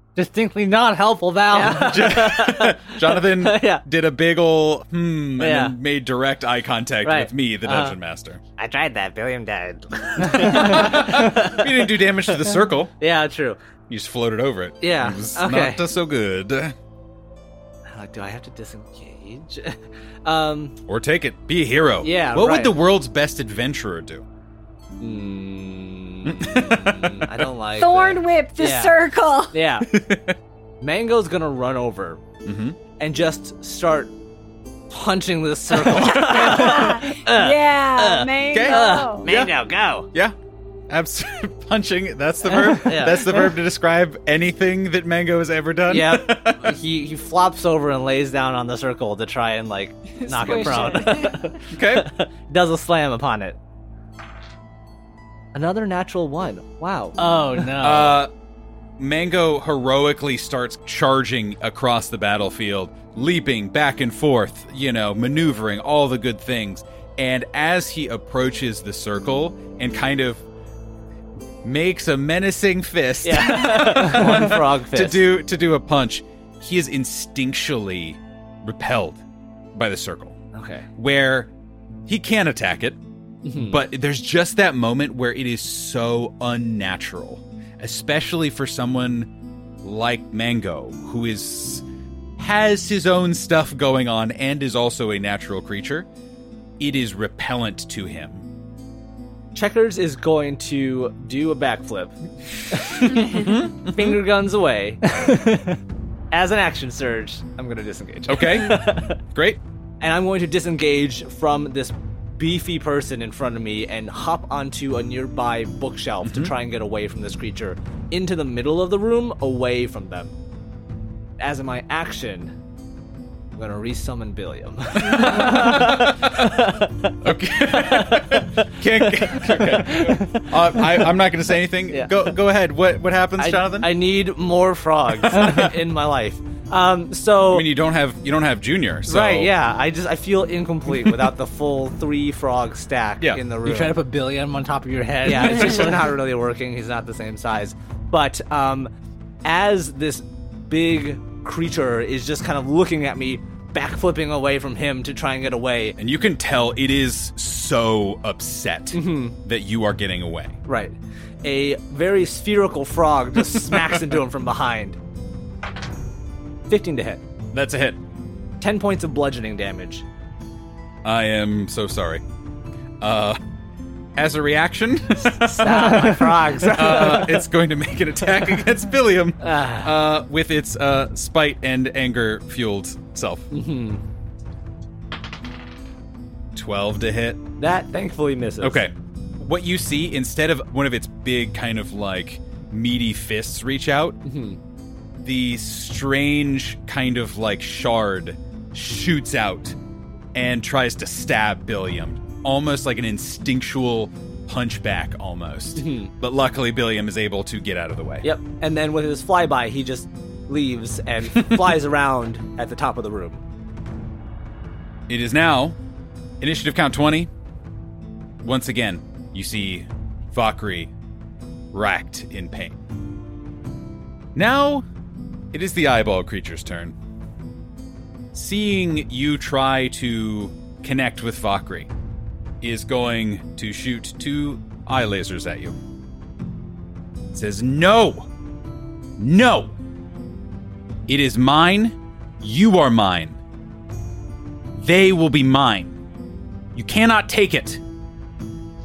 Distinctly not helpful, Val. Jonathan Yeah. did a big ol' hmm and Yeah. then made direct eye contact Right. with me, the Uh-huh. dungeon master. I tried that. Billiam died. You didn't do damage to the circle. yeah, true. You just floated over it. Yeah, It was okay. not so good. Uh, do I have to disengage? um, Or take it. Be a hero. Yeah, What right. would the world's best adventurer do? mm, I don't like Thorn that. whip the Yeah. circle. Yeah. Mango's gonna run over Mm-hmm. and just start punching this circle. yeah, mango. Uh, Mango, go. Yeah. Abs- punching. That's the verb. Yeah. That's the verb to describe anything that Mango has ever done. Yep. he he flops over and lays down on the circle to try and like knock it Squish prone. okay. Does a slam upon it. Another natural one. Wow. oh no. Uh, Mango heroically starts charging across the battlefield, leaping back and forth, you know, maneuvering all the good things. And as he approaches the circle and kind of makes a menacing fist yeah. one frog fist. to do to do a punch, he is instinctually repelled by the circle. Okay. Where he can't attack it, Mm-hmm. but there's just that moment where it is so unnatural, especially for someone like Mango, who is has his own stuff going on and is also a natural creature. It is repellent to him. Checkers is going to do a backflip. Finger guns away. As an action surge, I'm going to disengage. Okay, great. And I'm going to disengage from this beefy person in front of me and hop onto a nearby bookshelf to mm-hmm. try and get away from this creature into the middle of the room, away from them. As in my action, I'm going to resummon Billiam. Okay. Can't, okay. Uh, I, I'm not going to say anything. Yeah. Go go ahead. What what happens, I, Jonathan? I need more frogs in my life. Um, so I mean, you don't have you don't have Junior, so right, yeah. I just I feel incomplete without the full three frog stack Yeah. in the room. you try to put Billiam on top of your head. yeah, it's just not really working. He's not the same size. But um, as this big creature is just kind of looking at me, backflipping away from him to try and get away. And you can tell it is so upset Mm-hmm. that you are getting away. Right. A very spherical frog just smacks into him from behind. 15 to hit. That's a hit. 10 points of bludgeoning damage. I am so sorry. Uh, as a reaction, Stop my frogs. uh, it's going to make an attack against Billiam Ah. uh, with its uh, spite and anger fueled self. Mm-hmm. 12 to hit. that thankfully misses. Okay. What you see, instead of one of its big, kind of like meaty fists reach out, the strange kind of like shard shoots out and tries to stab Billiam, almost like an instinctual punchback, almost. Mm-hmm. But luckily, Billiam is able to get out of the way. Yep. And then with his flyby, he just leaves and flies around at the top of the room. It is now initiative count 20. Once again, you see Vakri racked in pain. Now, it is the eyeball creature's turn. Seeing you try to connect with Vakri is going to shoot two eye lasers at you. It says, No! No! It is mine. You are mine. They will be mine. You cannot take it.